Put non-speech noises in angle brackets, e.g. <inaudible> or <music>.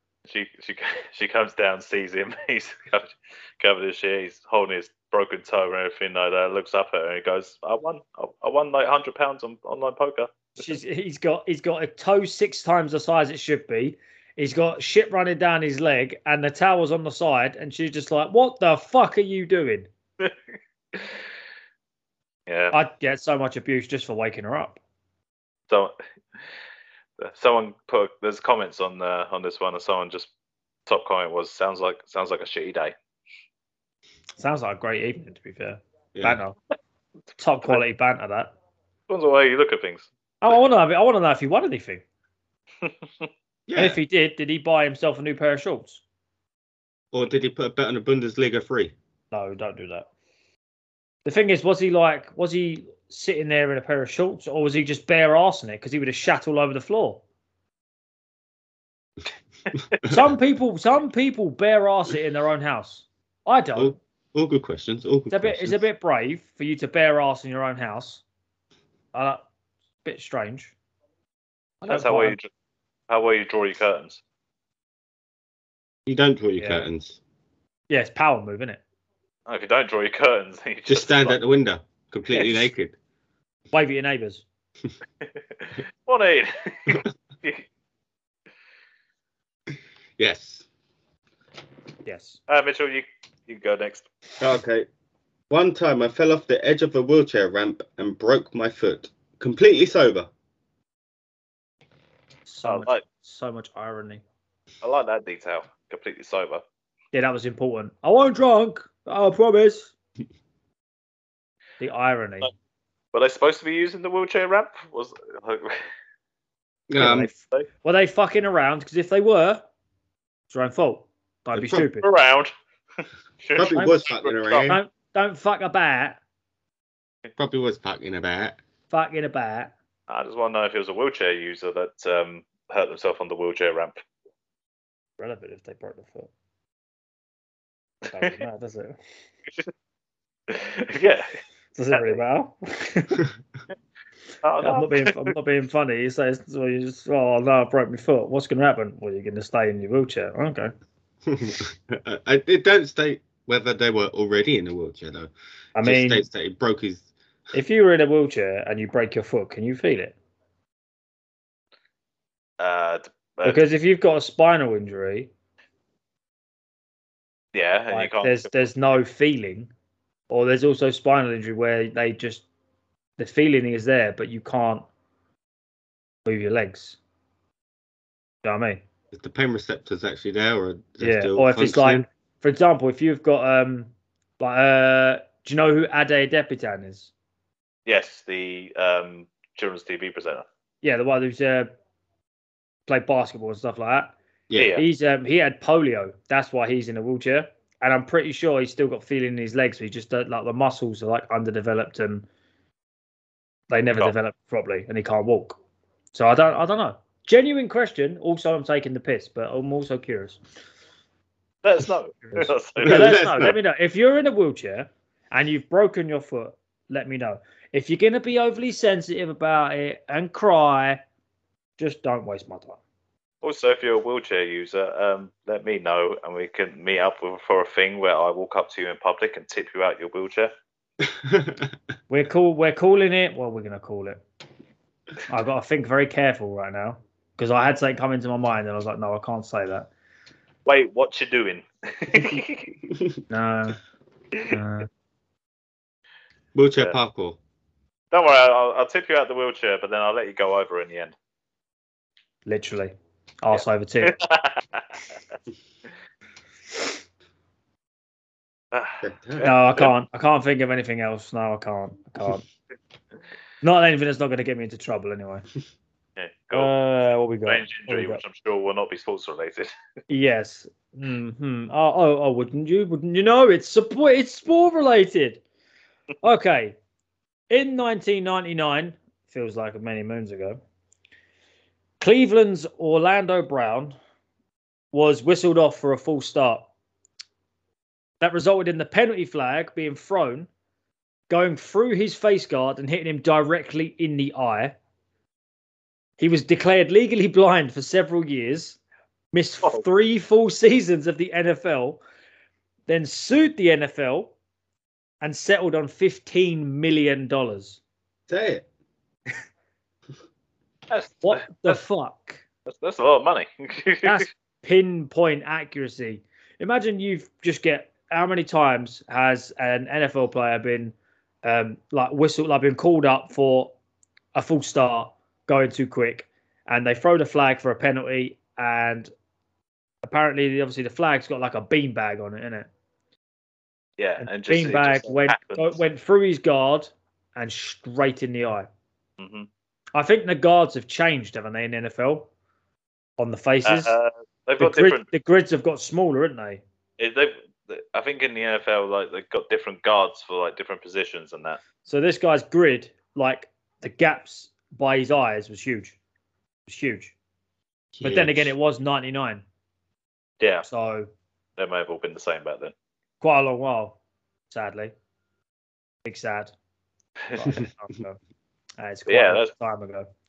She she <laughs> she comes down, sees him. <laughs> He's covered, covered in shit. He's holding his broken toe and everything like that. Looks up at her and he goes, "I won. I, I won like hundred pounds on online poker." She's, he's got he's got a toe six times the size it should be. He's got shit running down his leg, and the towel's on the side, and she's just like, "What the fuck are you doing?" Yeah. I'd get so much abuse just for waking her up. So someone put there's comments on uh, on this one, and someone just top comment was sounds like sounds like a shitty day. Sounds like a great evening, to be fair. <laughs> yeah. Banter, top quality banter. That. Depends on the way you look at things. Oh, I want to know. I want to know if he won anything. And yeah. if he did, did he buy himself a new pair of shorts? Or did he put a bet on the Bundesliga free? No, don't do that. The thing is, was he like, was he sitting there in a pair of shorts, or was he just bare arse in it? Because he would have shat all over the floor. <laughs> some people, some people bare arse it in their own house. I don't. Oh, <laughs> all good questions. All good It's a bit, questions. it's a bit brave for you to bare arse in your own house. Uh, bit strange. I don't That's how quite well you dr- how well you draw your curtains. You don't draw your Yeah. curtains. Yeah, it's power move, isn't it? Oh, if you don't draw your curtains, <laughs> then you just, Just stand like, at the window, completely Yes. naked. Wave at your neighbours. <laughs> What <laughs> need? Yes. Yes. uh, Mitchell, you you go next. Okay. One time I fell off the edge of a wheelchair ramp and broke my foot. Completely sober. So, Oh, I much, Uh, like so much irony. I like that detail. Completely sober. Yeah, that was important. I wasn't drunk. I promise. the irony. No. Were they supposed to be using the wheelchair ramp? Was <laughs> Yeah, Um, they f- were they fucking around? Because if they were, it's your own fault. Don't They be prob- stupid. around? <laughs> Should- probably I'm- was fucking around. Don't don't fuck a bat. Probably was fucking about. <laughs> Fucking a bat. I just want to know if it was a wheelchair user that um, hurt themselves on the wheelchair ramp. <laughs> Relevant if they broke the foot. Don't really matter, does it? yeah. Doesn't really matter. Oh, I'm not being I'm not being funny. You say so you just oh no, I broke my foot. What's going to happen? Well, you're going to stay in your wheelchair. Okay. I, it don't state whether they were already in a wheelchair though. I Just mean, states that he broke his. if you were in a wheelchair and you break your foot, can you feel it? Uh, d- but- Because if you've got a spinal injury, yeah, and you like, can't. there's there's no feeling, or there's also spinal injury where they just the feeling is there, but you can't move your legs. You know what I mean? Is the pain receptors actually there, or they're yeah. still Or if it's functioning? like, for example, if you've got um, like uh, do you know who Ade Deputan is? <laughs> Yes, the um, children's TV presenter. Yeah, the one who's uh, played basketball and stuff like that. yeah, Yeah. He's um, he had polio. That's why he's in a wheelchair. And I'm pretty sure he's still got feeling in his legs. But he just don't- like the muscles are like underdeveloped and they never Oh. develop properly, and he can't walk. So I don't I don't know. Genuine question. Also, I'm taking the piss, but I'm also curious. Let us know. <laughs> Curious. That's- Yeah, let us Let us know. know. Let me know if you're in a wheelchair and you've broken your foot. Let me know if you're gonna be overly sensitive about it and cry. Just don't waste my time. Also, if you're a wheelchair user, um, let me know, and we can meet up with, for a thing where I walk up to you in public and tip you out your wheelchair. We're call we're calling it. Well, we're gonna call it. I've got to think very careful right now because I had something come into my mind and I was like, no, I can't say that. Wait, what you <laughs> doing? No. no. <laughs> wheelchair Yeah. parkour. Don't worry, I'll, I'll tip you out the wheelchair, but then I'll let you go over in the end. <laughs> literally, arse over tip. Ah, No, I can't. I can't think of anything else. No, I can't. I can't. Not anything that's not going to get me into trouble anyway. Yeah, cool. Uh, what we got? Strange What we injury, got? which I'm sure will not be sports related. <laughs> Yes. Hmm. Oh, oh, oh, wouldn't you? Wouldn't you know? It's support. It's sport related. Okay. In 1999, feels like many moons ago, Cleveland's Orlando Brown was whistled off for a false start. That resulted in the penalty flag being thrown, going through his face guard and hitting him directly in the eye. He was declared legally blind for several years missed Oh. three full seasons of the NFL, then sued the NFL and settled on $15 million. Say it. That's, What the fuck? That's, that's a lot of money. <laughs> That's pinpoint accuracy. Imagine you just get how many times has an NFL player been um, like whistled, like been called up for a full start going too quick, and they throw the flag for a penalty, and apparently, obviously, the flag's got like a beanbag on it, innit? yeah, And, and just, it beanbag just went happens. went through his guard and straight in the eye. Mhm. I think the guards have changed, haven't they, in the NFL? On the faces, Uh, they've the, got grid, different. the grids have got smaller, haven't they? They've the- I think in the NFL, like they've got different guards for like different positions and that. So this guy's grid, like the gaps by his eyes, was huge. It was huge. But then again, it was 99, Yeah, so they may have all been the same back then. quite a long while. Sadly, big <laughs> sad. Quite a long time ago. Uh, it's quite a Yeah, long that's- time ago.